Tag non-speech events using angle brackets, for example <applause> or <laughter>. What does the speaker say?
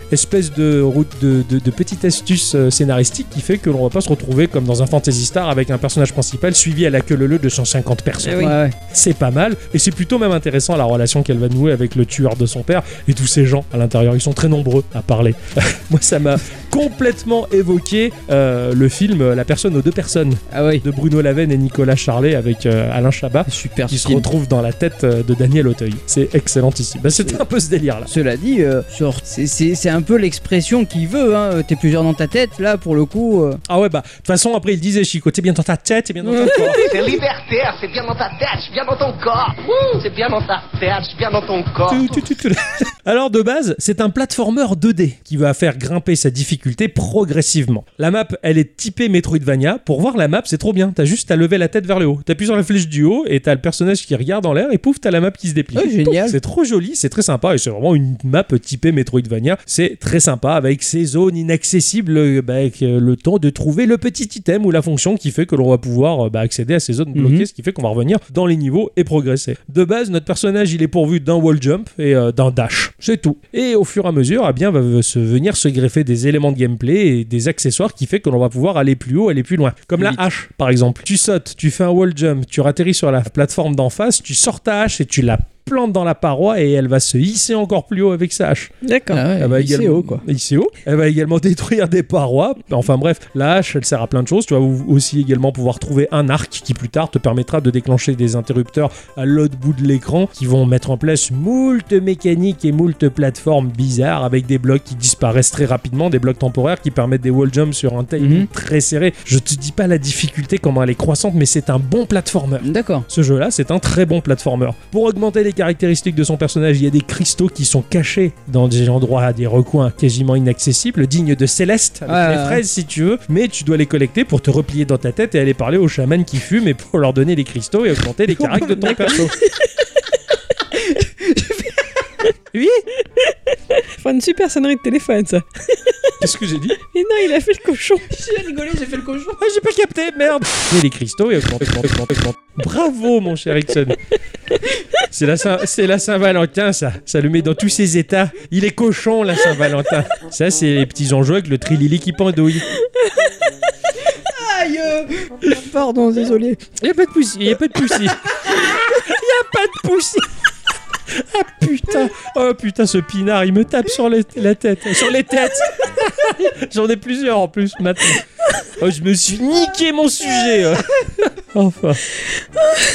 Espèce de route de, de, de petite astuce euh, scénaristique qui fait que l'on va pas se retrouver comme dans un Fantasy Star avec un personnage principal suivi à la queue leu de 150 personnes Eh oui. Ouais, ouais. c'est pas mal et c'est plutôt même intéressant la relation qu'elle va nouer avec le tueur de son père et tous ces gens à l'intérieur ils sont très nombreux à parler <laughs> moi ça m'a complètement évoqué euh, le film La personne aux deux personnes Ah oui. de Bruno Lavenne et Nicolas Charlet avec euh, Alain Chabat Super qui se film. retrouve dans la tête euh, de Daniel Auteuil c'est excellent ici bah, c'était un peu ce délire là Cela dit, euh, sur- c'est- c'est c'est un peu l'expression qu'il veut. Hein. Euh, T'es plusieurs dans ta tête, là pour le coup. euh, ah ouais bah de toute façon après il disait Chico t'es bien dans ta tête t'es bien dans ton corps C'est libertaire, c'est bien dans ta tête, je suis bien dans ton corps. Ouh, C'est bien dans ta tête, je suis bien dans ton corps. Tout, tout, tout, tout. <laughs> Alors de base, c'est un platformer 2D qui va faire grimper sa difficulté progressivement. La map, elle est typée Metroidvania. Pour voir la map, c'est trop bien. T'as juste à lever la tête vers le haut. T'appuies sur la flèche du haut et t'as le personnage qui regarde en l'air et pouf, t'as la map qui se déplie. Ouais, Oh, génial. Pouf, C'est trop joli, c'est très sympa et c'est vraiment une map typée Metroidvania. C'est très sympa avec ses zones inaccessibles, euh, bah, avec euh, le temps de trouver le petit item ou la fonction qui fait que l'on va pouvoir euh, bah, accéder à ces zones bloquées, Mhm. ce qui fait qu'on va revenir dans les niveaux et progresser. De base, notre personnage il est pourvu d'un wall jump et euh, d'un dash, c'est tout. Et au fur et à mesure, eh bien, va se venir se greffer des éléments de gameplay et des accessoires qui fait que l'on va pouvoir aller plus haut, aller plus loin. Comme la Vite. hache, par exemple. Tu sautes, tu fais un wall jump, tu atterris sur la plateforme d'en face, tu sors ta hache et tu la plantes dans la paroi et elle va se hisser encore plus haut avec sa hache. D'accord. ah ouais, Elle va il sait bah, également- haut, quoi. il sait haut. E Elle va également <laughs> détruire des parois. Enfin bref, la hache, elle sert à plein de choses. Tu vas ou- aussi également pouvoir trouver un arc qui plus tard te permettra de déclencher des interrupteurs à l'autre bout de l'écran qui vont mettre en place moult mécaniques et moult plateformes bizarres avec des blocs qui disparaissent très rapidement, des blocs temporaires qui permettent des wall jumps sur un timing Mhm. très serré. Je te dis pas la difficulté, comment elle est croissante, mais c'est un bon platformer. D'accord. Ce jeu-là, c'est un très bon platformer. Pour augmenter les caractéristiques de son personnage, il y a des cristaux qui sont cachés dans des endroits, à des recoins quasiment inaccessibles, dignes de Céleste, avec Ouais, les ouais. fraises si tu veux, mais tu dois les collecter pour te replier dans ta tête et aller parler aux chamans qui fument et pour leur donner les cristaux et augmenter <laughs> les caractères de ton perso. Oui Enfin, une super sonnerie de téléphone, ça. Qu'est-ce que j'ai dit Et non, il a fait le <laughs> cochon. J'ai rigolé, j'ai fait le cochon. <laughs> Ah, j'ai pas capté, merde Et les cristaux et augmente, augmente, augmente, augmente. Bravo, mon cher Ixon C'est la, Saint- c'est la Saint-Valentin, ça. Ça le met dans tous ses états. Il est cochon, la Saint-Valentin. Ça, c'est les petits enjeux avec le trilili qui pendouille. Aïe euh, Pardon, désolé. Il a pas de poussi, il a pas de poussi. Il a pas de poussi. Ah putain, oh putain, ce pinard, il me tape sur les- la tête, sur les têtes. <laughs> J'en ai plusieurs en plus maintenant. Oh, je me suis niqué mon sujet. <laughs> euh. Enfin.